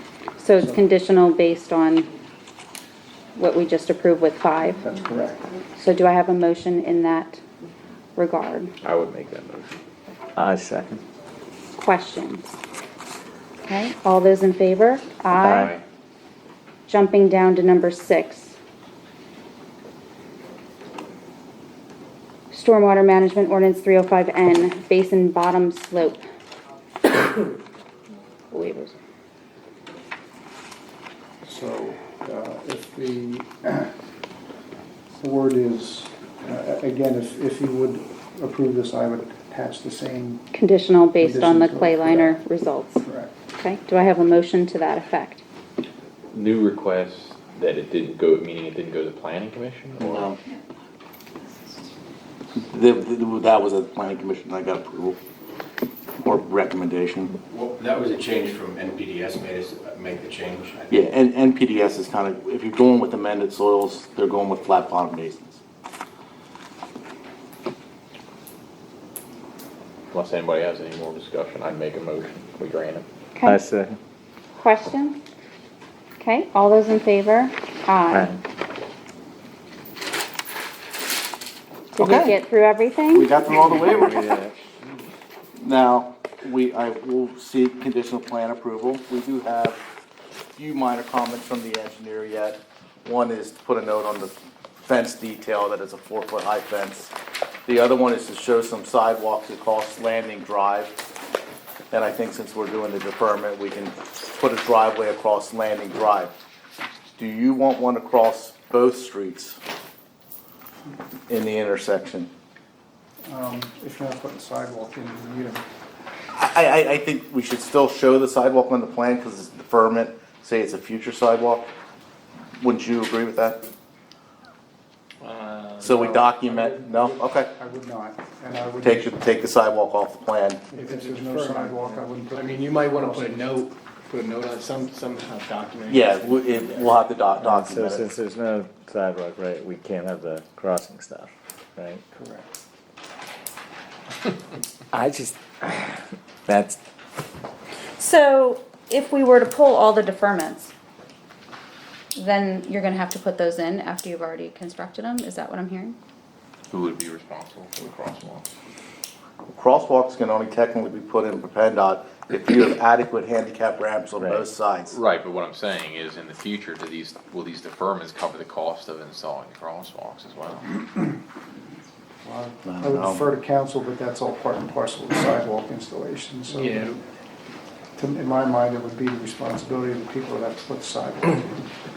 So it's conditional based on what we just approved with five? That's correct. So do I have a motion in that regard? I would make that motion. I second. Questions? Okay, all those in favor? Aye. Jumping down to number six. Stormwater Management Ordinance 305N, Basin Bottom Slope. Waivers. So uh, if the board is, uh, again, if, if you would approve this, I would attach the same, Conditional based on the Conditional, clay liner correct. results. correct? Okay, do I have a motion to that effect? New request that it didn't go, meaning it didn't go to planning commission or? That, that was a planning commission that got approval or recommendation. Well, that was a change from NPDS made us make the change. I think. Yeah, and NPDS is kind of, if you're going with amended soils, they're going with flat bottom basins. Unless anybody has any more discussion, I'd make a motion. We grant it. I Okay, second. question? Okay, all those in favor? Aye. Did we Okay. get through We everything? got through all the waivers. Yeah. Now, we, I will seek conditional plan approval. We do have a few minor comments from the engineer yet. One is to put a note on the fence detail that it's a four-foot high fence. The other one is to show some sidewalks across Landing Drive. And I think since we're doing the deferment, we can put a driveway across Landing Drive. Do you want one across both streets in the intersection? Um, If you're not putting sidewalk in, you need them. I, I, I think we should still show the sidewalk on the plan because it's deferment, say it's a future sidewalk. Wouldn't you agree with that? So we no. document, no, okay. I would not, and I would. Take, your- take the sidewalk off the plan. If there's no sidewalk, I wouldn't put. I mean, you might wanna put a note, put a note on some, uh, somehow documenting. Yeah, we, it, we'll have to doc, So document since it. there's no sidewalk, right, we can't have the crossing stuff, right? Correct. I just, that's, So if we were to pull all the deferments, then you're gonna have to put those in after you've already constructed them? Is that what I'm hearing? Who would be responsible for the crosswalk? Crosswalks can only technically be put in for PennDOT if you have adequate handicap ramps on Right. both sides. Right, but what I'm saying is in the future, do these, will these deferments cover the cost of installing the crosswalks as well? Well, No, I would no. defer to council, but that's all part and parcel of sidewalk installation, so. Yeah. to- In my mind, it would be the responsibility of the people that have to put the sidewalk in.